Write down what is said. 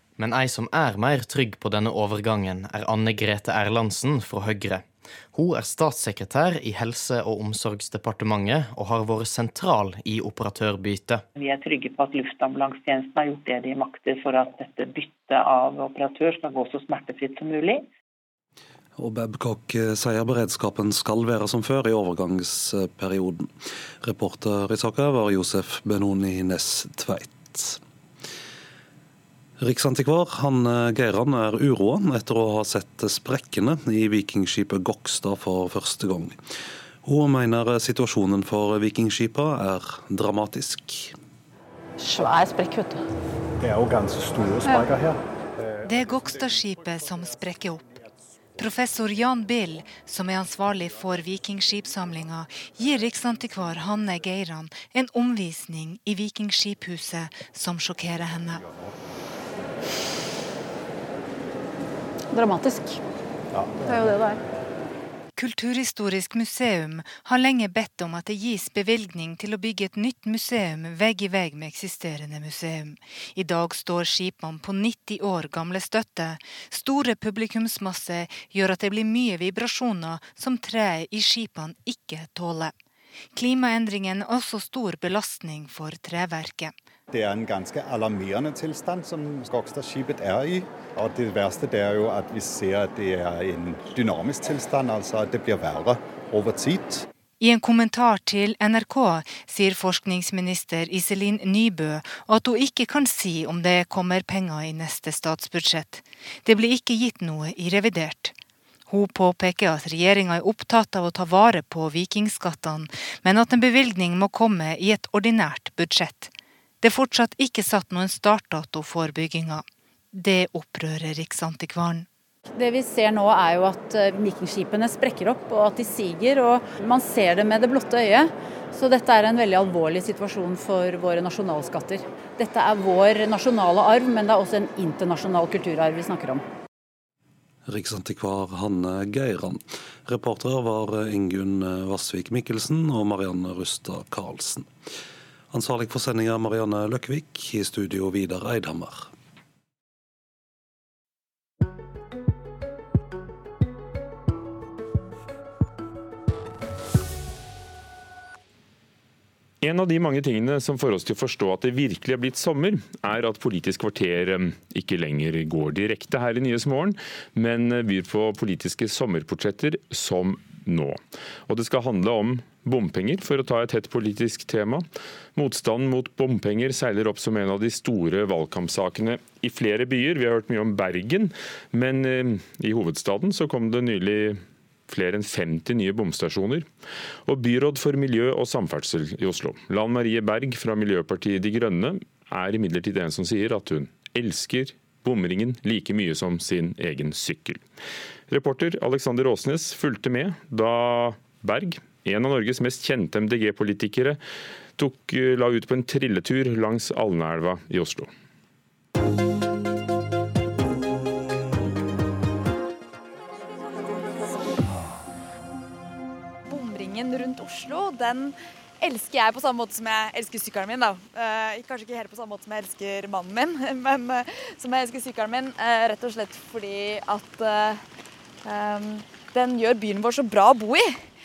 Men ei som er mer trygg på denne overgangen, er Anne Grete Erlandsen fra Høyre. Hun er statssekretær i Helse- og omsorgsdepartementet og har vært sentral i operatørbyttet. Vi er trygge på at luftambulansetjenesten har gjort det de makter for at dette byttet av operatør skal gå så smertefritt som mulig. Og Babcock sier beredskapen skal være som før i overgangsperioden. Reporter i saka var Josef Benoni Næss Tveit. Riksantikvar Hanne Geiran er uroa etter å ha sett sprekkene i vikingskipet Gokstad for første gang. Hun mener situasjonen for vikingskipa er dramatisk. Svær sprekk, vet du. Det er jo ganske store sprekker her. Det er Gokstadskipet som sprekker opp. Professor Jan Bill, som er ansvarlig for vikingskipsamlinga, gir riksantikvar Hanne Geiran en omvisning i Vikingskiphuset som sjokkerer henne. Dramatisk. Ja. Det er jo det det er. Kulturhistorisk museum har lenge bedt om at det gis bevilgning til å bygge et nytt museum vegg i vegg med eksisterende museum. I dag står skipene på 90 år gamle støtte. Store publikumsmasse gjør at det blir mye vibrasjoner som treet i skipene ikke tåler. Klimaendringen er også stor belastning for treverket. Det er en ganske alarmerende tilstand som Skogstadskipet er i. Og det verste det er jo at vi ser at det er en dynamisk tilstand, altså at det blir verre over tid. I en kommentar til NRK sier forskningsminister Iselin Nybø at hun ikke kan si om det kommer penger i neste statsbudsjett. Det blir ikke gitt noe i revidert. Hun påpeker at regjeringa er opptatt av å ta vare på vikingskattene, men at en bevilgning må komme i et ordinært budsjett. Det er fortsatt ikke satt noen startdato for bygginga. Det opprører Riksantikvaren. Det vi ser nå er jo at eh, vikingskipene sprekker opp og at de siger. og Man ser det med det blotte øyet. Så dette er en veldig alvorlig situasjon for våre nasjonalskatter. Dette er vår nasjonale arv, men det er også en internasjonal kulturarv vi snakker om. Riksantikvar Hanne Geiran. Reportere var Ingunn Vassvik Mikkelsen og Marianne Rustad Karlsen. Ansvarlig for sendinga Marianne Løkkevik, i studio Vidar Eidhammer. En av de mange tingene som får oss til å forstå at det virkelig er blitt sommer, er at Politisk kvarter eh, ikke lenger går direkte her i Nyhetsmorgen, men eh, byr på politiske sommerportretter som nå. Og det skal handle om bompenger, for å ta et hett politisk tema. Motstanden mot bompenger seiler opp som en av de store valgkampsakene i flere byer. Vi har hørt mye om Bergen, men eh, i hovedstaden så kom det nylig flere enn 50 nye bomstasjoner. Og byråd for miljø og samferdsel i Oslo, Lan Marie Berg fra Miljøpartiet De Grønne, er imidlertid en som sier at hun elsker bomringen like mye som sin egen sykkel. Reporter Alexander Åsnes fulgte med da Berg, en av Norges mest kjente MDG-politikere, la ut på en trilletur langs Alnaelva i Oslo. Bomringen rundt Oslo, den elsker jeg på samme måte som jeg elsker sykkelen min. da. Uh, kanskje ikke helt på samme måte som jeg elsker mannen min, men uh, som jeg elsker sykkelen min. Rett og slett fordi at den gjør byen vår så bra å bo i.